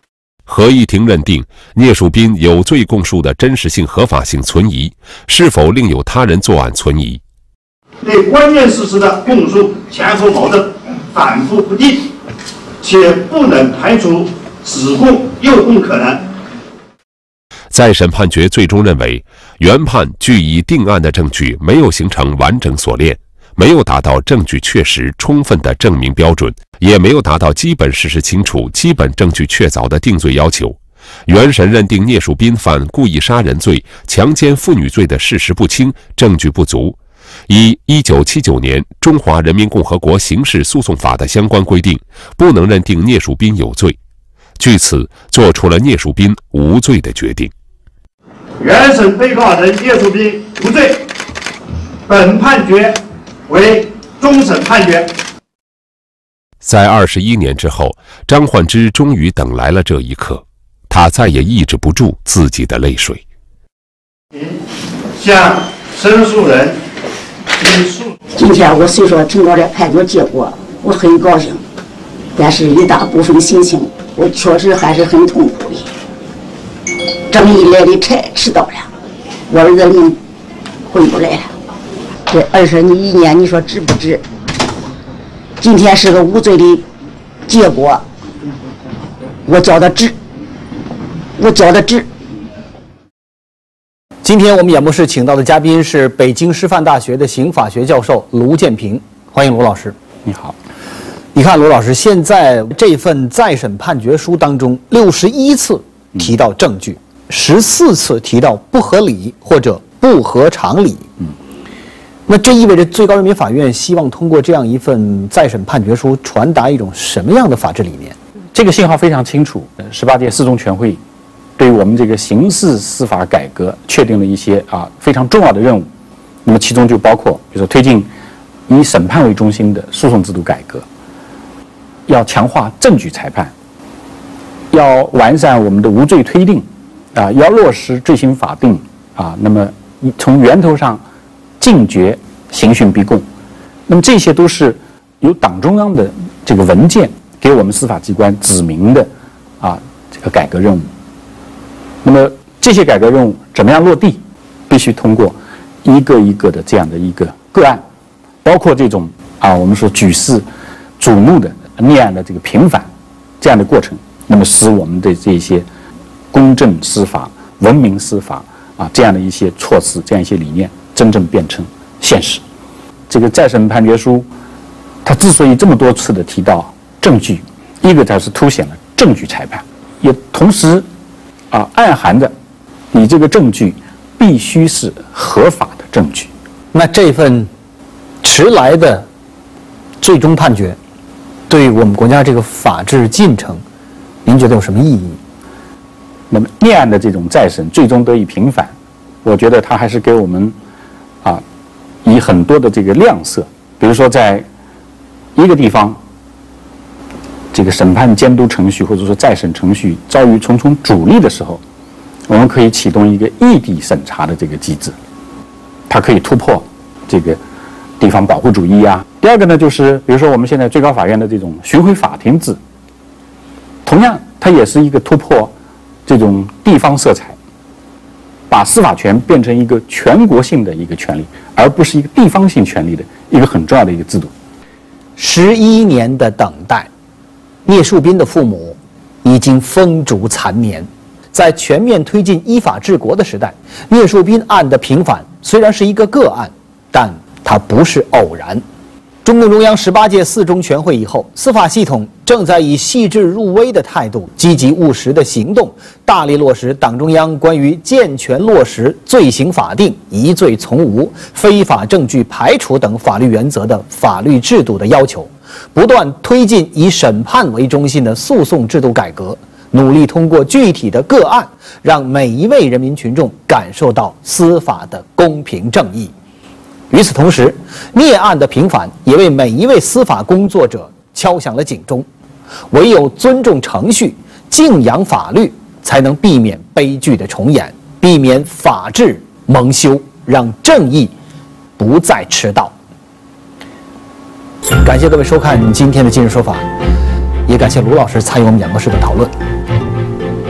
合议庭认定聂树斌有罪供述的真实性、合法性存疑，是否另有他人作案存疑？对关键事实的供述前后矛盾，反复不定。且不能排除子供诱供可能。再审判决最终认为，原判据以定案的证据没有形成完整锁链，没有达到证据确实充分的证明标准，也没有达到基本事实清楚、基本证据确凿的定罪要求。原审认定聂树斌犯故意杀人罪、强奸妇女罪的事实不清，证据不足。以一九七九年《中华人民共和国刑事诉讼法》的相关规定，不能认定聂树斌有罪，据此作出了聂树斌无罪的决定。原审被告人聂树斌无罪，本判决为终审判决。在二十一年之后，张焕之终于等来了这一刻，他再也抑制不住自己的泪水，向申诉人。今天我虽说听到这判决结果，我很高兴，但是一大部分心情，我确实还是很痛苦的。正义来的太迟到了，我儿子命回不来了。这二十你一年，你说值不值？今天是个无罪的结果，我觉得值，我觉得值。今天我们演播室请到的嘉宾是北京师范大学的刑法学教授卢建平，欢迎卢老师。你好，你看卢老师，现在这份再审判决书当中，六十一次提到证据，十四次提到不合理或者不合常理。嗯，那这意味着最高人民法院希望通过这样一份再审判决书传达一种什么样的法治理念？这个信号非常清楚。十八届四中全会。对我们这个刑事司法改革确定了一些啊非常重要的任务，那么其中就包括，比如说推进以审判为中心的诉讼制度改革，要强化证据裁判，要完善我们的无罪推定，啊，要落实罪行法定，啊，那么从源头上禁绝刑讯逼供，那么这些都是由党中央的这个文件给我们司法机关指明的啊这个改革任务。那么这些改革任务怎么样落地？必须通过一个一个的这样的一个个案，包括这种啊，我们说举世瞩目的立案的这个平反这样的过程，那么使我们的这些公正司法、文明司法啊这样的一些措施、这样一些理念真正变成现实。这个再审判决书，它之所以这么多次的提到证据，一个它是凸显了证据裁判，也同时。啊，暗含着，你这个证据必须是合法的证据。那这份迟来的最终判决，对我们国家这个法治进程，您觉得有什么意义？那么立案的这种再审最终得以平反，我觉得它还是给我们啊以很多的这个亮色，比如说在一个地方，这个审判监督程序或者说再审程序遭遇重重阻力的时候，我们可以启动一个异地审查的这个机制，它可以突破这个地方保护主义啊。第二个呢，就是比如说我们现在最高法院的这种巡回法庭制，同样它也是一个突破。这种地方色彩，把司法权变成一个全国性的一个权利，而不是一个地方性权利的一个很重要的一个制度。十一年的等待，聂树斌的父母已经风烛残年。在全面推进依法治国的时代，聂树斌案的平反虽然是一个个案，但它不是偶然。中共中央十八届四中全会以后，司法系统正在以细致入微的态度、积极务实的行动，大力落实党中央关于健全落实罪行法定、疑罪从无、非法证据排除等法律原则的法律制度的要求，不断推进以审判为中心的诉讼制度改革，努力通过具体的个案，让每一位人民群众感受到司法的公平正义。与此同时，聂案的平反也为每一位司法工作者敲响了警钟。唯有尊重程序、敬仰法律，才能避免悲剧的重演，避免法治蒙羞，让正义不再迟到。感谢各位收看今天的《今日说法》，也感谢卢老师参与我们演播室的讨论。